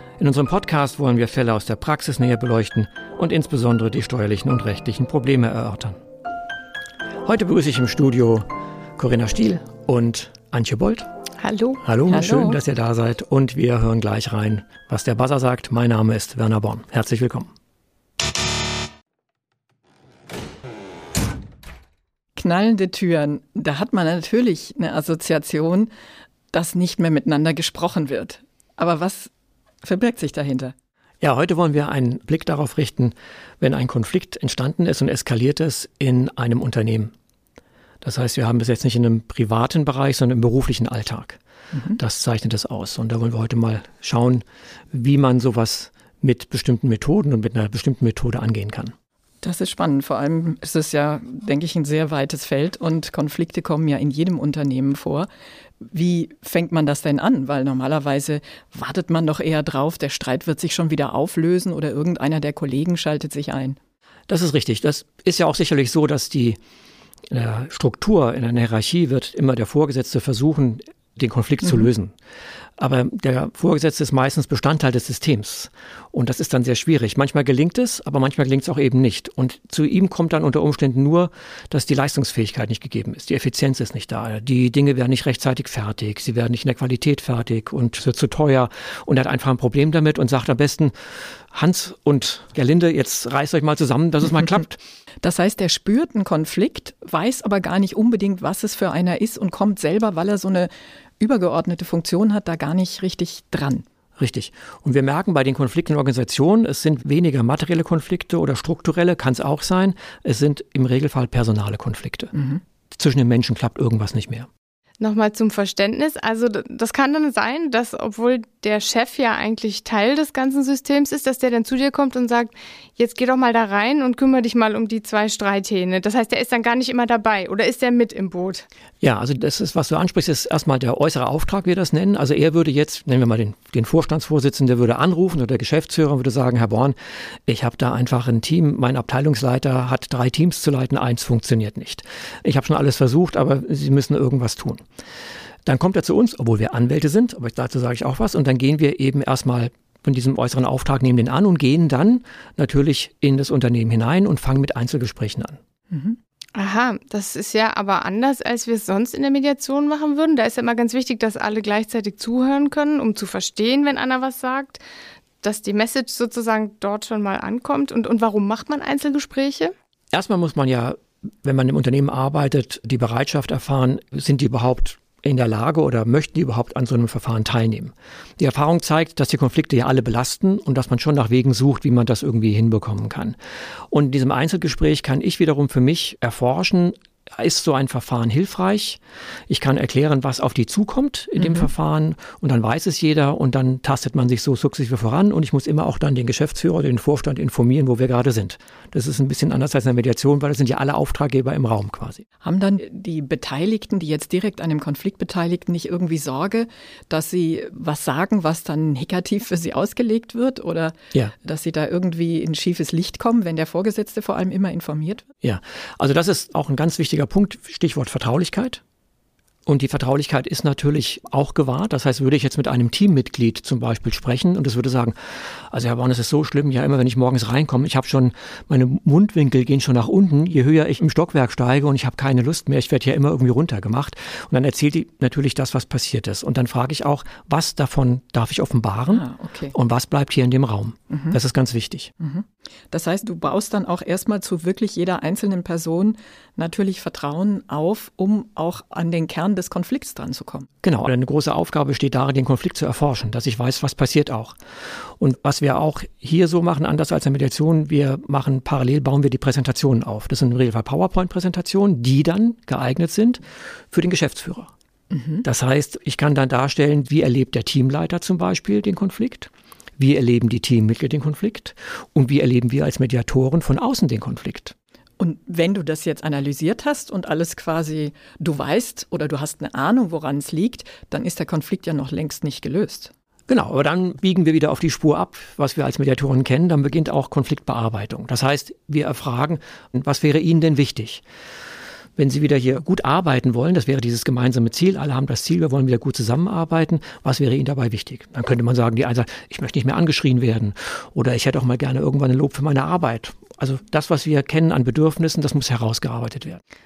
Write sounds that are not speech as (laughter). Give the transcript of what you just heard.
In unserem Podcast wollen wir Fälle aus der Praxis näher beleuchten und insbesondere die steuerlichen und rechtlichen Probleme erörtern. Heute begrüße ich im Studio Corinna Stiel und Antje Bold. Hallo. Hallo. Hallo, schön, dass ihr da seid und wir hören gleich rein, was der Buzzer sagt. Mein Name ist Werner Born. Herzlich willkommen. Knallende Türen, da hat man natürlich eine Assoziation, dass nicht mehr miteinander gesprochen wird. Aber was verbirgt sich dahinter? Ja, heute wollen wir einen Blick darauf richten, wenn ein Konflikt entstanden ist und eskaliert ist in einem Unternehmen. Das heißt, wir haben bis jetzt nicht in einem privaten Bereich, sondern im beruflichen Alltag. Mhm. Das zeichnet es aus. Und da wollen wir heute mal schauen, wie man sowas mit bestimmten Methoden und mit einer bestimmten Methode angehen kann. Das ist spannend. Vor allem ist es ja, denke ich, ein sehr weites Feld und Konflikte kommen ja in jedem Unternehmen vor. Wie fängt man das denn an? Weil normalerweise wartet man doch eher drauf, der Streit wird sich schon wieder auflösen oder irgendeiner der Kollegen schaltet sich ein. Das ist richtig. Das ist ja auch sicherlich so, dass die äh, Struktur in einer Hierarchie wird immer der Vorgesetzte versuchen, den Konflikt mhm. zu lösen. Aber der Vorgesetzte ist meistens Bestandteil des Systems. Und das ist dann sehr schwierig. Manchmal gelingt es, aber manchmal gelingt es auch eben nicht. Und zu ihm kommt dann unter Umständen nur, dass die Leistungsfähigkeit nicht gegeben ist. Die Effizienz ist nicht da. Die Dinge werden nicht rechtzeitig fertig. Sie werden nicht in der Qualität fertig und wird zu teuer. Und er hat einfach ein Problem damit und sagt am besten, Hans und Gerlinde, jetzt reißt euch mal zusammen, dass es mal (laughs) klappt. Das heißt, er spürt einen Konflikt, weiß aber gar nicht unbedingt, was es für einer ist und kommt selber, weil er so eine übergeordnete Funktion hat, da gar nicht richtig dran. Richtig. Und wir merken bei den Konflikten in Organisationen, es sind weniger materielle Konflikte oder strukturelle, kann es auch sein. Es sind im Regelfall personale Konflikte. Mhm. Zwischen den Menschen klappt irgendwas nicht mehr. Nochmal zum Verständnis. Also das kann dann sein, dass obwohl der Chef ja eigentlich Teil des ganzen Systems ist, dass der dann zu dir kommt und sagt, jetzt geh doch mal da rein und kümmere dich mal um die zwei Streithähne. Das heißt, der ist dann gar nicht immer dabei oder ist der mit im Boot? Ja, also das ist, was du ansprichst, ist erstmal der äußere Auftrag, wie wir das nennen. Also er würde jetzt, nennen wir mal den, den Vorstandsvorsitzenden, der würde anrufen oder der Geschäftsführer würde sagen, Herr Born, ich habe da einfach ein Team, mein Abteilungsleiter hat drei Teams zu leiten, eins funktioniert nicht. Ich habe schon alles versucht, aber Sie müssen irgendwas tun. Dann kommt er zu uns, obwohl wir Anwälte sind, aber dazu sage ich auch was, und dann gehen wir eben erstmal von diesem äußeren Auftrag, nehmen den an und gehen dann natürlich in das Unternehmen hinein und fangen mit Einzelgesprächen an. Mhm. Aha, das ist ja aber anders, als wir es sonst in der Mediation machen würden. Da ist ja immer ganz wichtig, dass alle gleichzeitig zuhören können, um zu verstehen, wenn einer was sagt, dass die Message sozusagen dort schon mal ankommt. Und, und warum macht man Einzelgespräche? Erstmal muss man ja, wenn man im Unternehmen arbeitet, die Bereitschaft erfahren, sind die überhaupt in der Lage oder möchten die überhaupt an so einem Verfahren teilnehmen. Die Erfahrung zeigt, dass die Konflikte ja alle belasten und dass man schon nach Wegen sucht, wie man das irgendwie hinbekommen kann. Und in diesem Einzelgespräch kann ich wiederum für mich erforschen, ist so ein Verfahren hilfreich. Ich kann erklären, was auf die zukommt in mhm. dem Verfahren und dann weiß es jeder und dann tastet man sich so sukzessive voran und ich muss immer auch dann den Geschäftsführer oder den Vorstand informieren, wo wir gerade sind. Das ist ein bisschen anders als in der Mediation, weil das sind ja alle Auftraggeber im Raum quasi. Haben dann die Beteiligten, die jetzt direkt an dem Konflikt beteiligten, nicht irgendwie Sorge, dass sie was sagen, was dann negativ für sie ausgelegt wird oder ja. dass sie da irgendwie in schiefes Licht kommen, wenn der Vorgesetzte vor allem immer informiert wird? Ja, also das ist auch ein ganz wichtiger wichtiger Punkt, Stichwort Vertraulichkeit. Und die Vertraulichkeit ist natürlich auch gewahrt. Das heißt, würde ich jetzt mit einem Teammitglied zum Beispiel sprechen und es würde sagen, also Herr Born, es ist so schlimm, ja immer wenn ich morgens reinkomme, ich habe schon, meine Mundwinkel gehen schon nach unten, je höher ich im Stockwerk steige und ich habe keine Lust mehr, ich werde ja immer irgendwie runtergemacht. Und dann erzählt die natürlich das, was passiert ist. Und dann frage ich auch, was davon darf ich offenbaren ah, okay. und was bleibt hier in dem Raum. Mhm. Das ist ganz wichtig. Mhm. Das heißt, du baust dann auch erstmal zu wirklich jeder einzelnen Person natürlich Vertrauen auf, um auch an den Kern des Konflikts dran zu kommen. Genau, eine große Aufgabe steht darin, den Konflikt zu erforschen, dass ich weiß, was passiert auch. Und was wir auch hier so machen, anders als in der Mediation, wir machen parallel, bauen wir die Präsentationen auf. Das sind im Regelfall PowerPoint-Präsentationen, die dann geeignet sind für den Geschäftsführer. Mhm. Das heißt, ich kann dann darstellen, wie erlebt der Teamleiter zum Beispiel den Konflikt wie erleben die Teammitglieder den Konflikt und wie erleben wir als Mediatoren von außen den Konflikt. Und wenn du das jetzt analysiert hast und alles quasi du weißt oder du hast eine Ahnung, woran es liegt, dann ist der Konflikt ja noch längst nicht gelöst. Genau, aber dann biegen wir wieder auf die Spur ab, was wir als Mediatoren kennen. Dann beginnt auch Konfliktbearbeitung. Das heißt, wir erfragen, was wäre Ihnen denn wichtig? wenn Sie wieder hier gut arbeiten wollen, das wäre dieses gemeinsame Ziel, alle haben das Ziel, wir wollen wieder gut zusammenarbeiten, was wäre Ihnen dabei wichtig? Dann könnte man sagen, die eine sagt, ich möchte nicht mehr angeschrien werden oder ich hätte auch mal gerne irgendwann ein Lob für meine Arbeit. Also das, was wir kennen an Bedürfnissen, das muss herausgearbeitet werden.